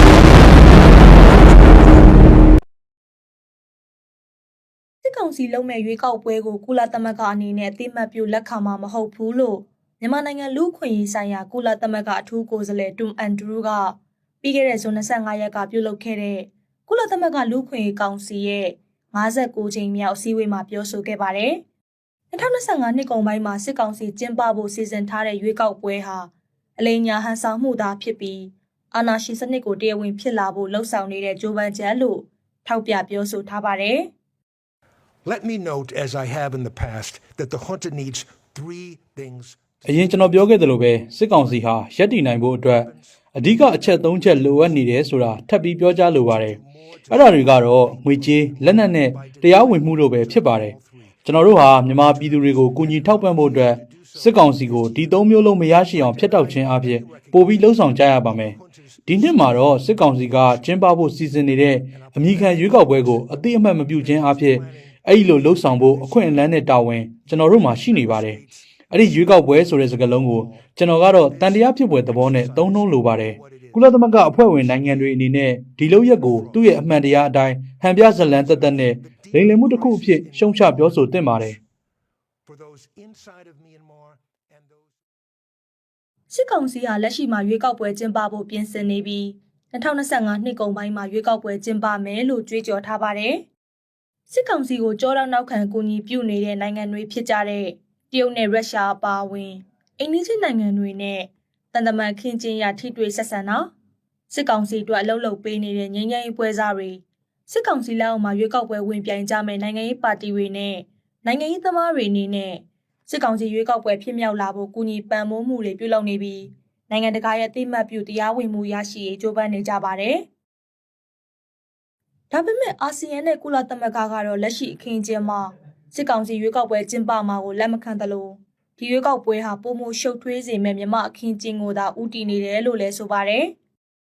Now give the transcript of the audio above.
ကောင်စီလုံးမဲ့ရွေးကောက်ပွဲကိုကုလသမဂ္ဂအနေနဲ့အသိမှတ်ပြုလက်ခံမှာမဟုတ်ဘူးလို့မြန်မာနိုင်ငံလူ့အခွင့်အရေးဆိုင်ရာကုလသမဂ္ဂအထူးကိုယ်စားလှယ်တွမ်အန်ဒရူးကပြီးခဲ့တဲ့ဇွန်25ရက်ကပြုလုပ်ခဲ့တဲ့ကုလသမဂ္ဂလူ့အခွင့်အရေးကောင်စီရဲ့ 59ကြိမ်မြောက်အစည်းအဝေးမှာပြောဆိုခဲ့ပါတယ်။2025နှစ်ကုန်ပိုင်းမှာစစ်ကောင်စီကျင်းပဖို့စီစဉ်ထားတဲ့ရွေးကောက်ပွဲဟာအလိညာဟန်ဆောင်မှုသာဖြစ်ပြီးအာဏာရှင်စနစ်ကိုတရားဝင်ဖြစ်လာဖို့လှုံ့ဆော်နေတဲ့ဂျိုးပန်ချန်လို့ထောက်ပြပြောဆိုထားပါတယ်။ Let me note, as I have in the past, that the junta needs three things. အရင်ကျွန်တော်ပြောခဲ့သလိုပဲစစ်ကောင်စီဟာရက်တည်နိုင်ဖို့အတွက် အဓိကအချက်၃ချက်လိုအပ်နေတယ်ဆိုတာထပ်ပြီးပြောကြားလိုပါတယ်။အဲ့ဒါတွေကတော့ငွေကြေးလက်နက်နဲ့တရားဝင်မှုတို့ပဲဖြစ်ပါတယ်။ကျွန်တော်တို့ဟာမြန်မာပြည်သူတွေကိုကူညီထောက်ပံ့ဖို့အတွက်စစ်ကောင်စီကိုဒီသုံးမျိုးလုံးမရရှိအောင်ဖျက်တောက်ခြင်းအပြင်ပိုပြီးလှုံ့ဆော်ကြရပါမယ်။ဒီနှစ်မှာတော့စစ်ကောင်စီကကျင်းပဖို့စီစဉ်နေတဲ့အမိခံရွေးကောက်ပွဲကိုအတိအမှတ်မပြုခြင်းအပြင်အဲ့ဒီလိုလှုံ့ဆော်ဖို့အခွင့်အလမ်းနဲ့တာဝန်ကျွန်တော်တို့မှာရှိနေပါတယ်။ အဲ့ဒီရွေးကောက်ပွဲဆိုတဲ့စကားလုံးကိုကျွန်တော်ကတော့တန်တရားဖြစ်ပွဲသဘောနဲ့သုံးနှုံးလိုပါတယ်။ကုလသမဂ္ဂအဖွဲ့ဝင်နိုင်ငံတွေအနေနဲ့ဒီလောက်ရက်ကိုသူ့ရဲ့အမှန်တရားအတိုင်းဟန်ပြဇလန်တက်တက်နဲ့လိမ်လည်မှုတစ်ခုအဖြစ်ရှုံချပြောဆိုသင့်ပါတယ်။ For those inside of Myanmar and those စစ်ကောင်စီဟာလက်ရှိမှာရွေးကောက်ပွဲကျင်းပဖို့ပြင်ဆင်နေပြီး2025နှစ်ကုန်ပိုင်းမှာရွေးကောက်ပွဲကျင်းပမယ်လို့ကြွေးကြော်ထားပါတယ်။စစ်ကောင်စီကိုကြောတောက်နောက်ခံကူညီပြုနေတဲ့နိုင်ငံတွေဖြစ်ကြတဲ့ တရုတ်နဲ့ရုရှားအပါအဝင်အိန္ဒိယနိုင်ငံတွေနဲ့တန်တမန်ခင်းကျင်းရထိတွေ့ဆက်ဆံတာစစ်ကောင်စီအတွက်အလုပ်လုပ်ပေးနေတဲ့ငြိမ်းချမ်းရေးပွဲစားတွေစစ်ကောင်စီလက်အောက်မှာရွေးကောက်ပွဲဝင်ပြိုင်ကြမဲ့နိုင်ငံရေးပါတီတွေနဲ့နိုင်ငံရေးသမားတွေအနေနဲ့စစ်ကောင်စီရွေးကောက်ပွဲဖြစ်မြောက်လာဖို့ကူညီပံ့ပိုးမှုတွေပြုလုပ်နေပြီးနိုင်ငံတကာရဲ့အသိမှတ်ပြုတရားဝင်မှုရရှိရေးကြိုးပမ်းနေကြပါတယ်။ဒါပေမဲ့အာဆီယံနဲ့ကုလသမဂ္ဂကတော့လက်ရှိအခင်းအကျင်းမှာ စစ်ကောင်စီရွေးကောက်ပွဲကျင်းပမှာကိုလက်မခံသလိုဒီရွေးကောက်ပွဲဟာပုံမှုရှုပ်ထွေးစေမဲ့မြမအခင်းကျင်းကိုသာဥတီနေတယ်လို့လည်းဆိုပါတယ်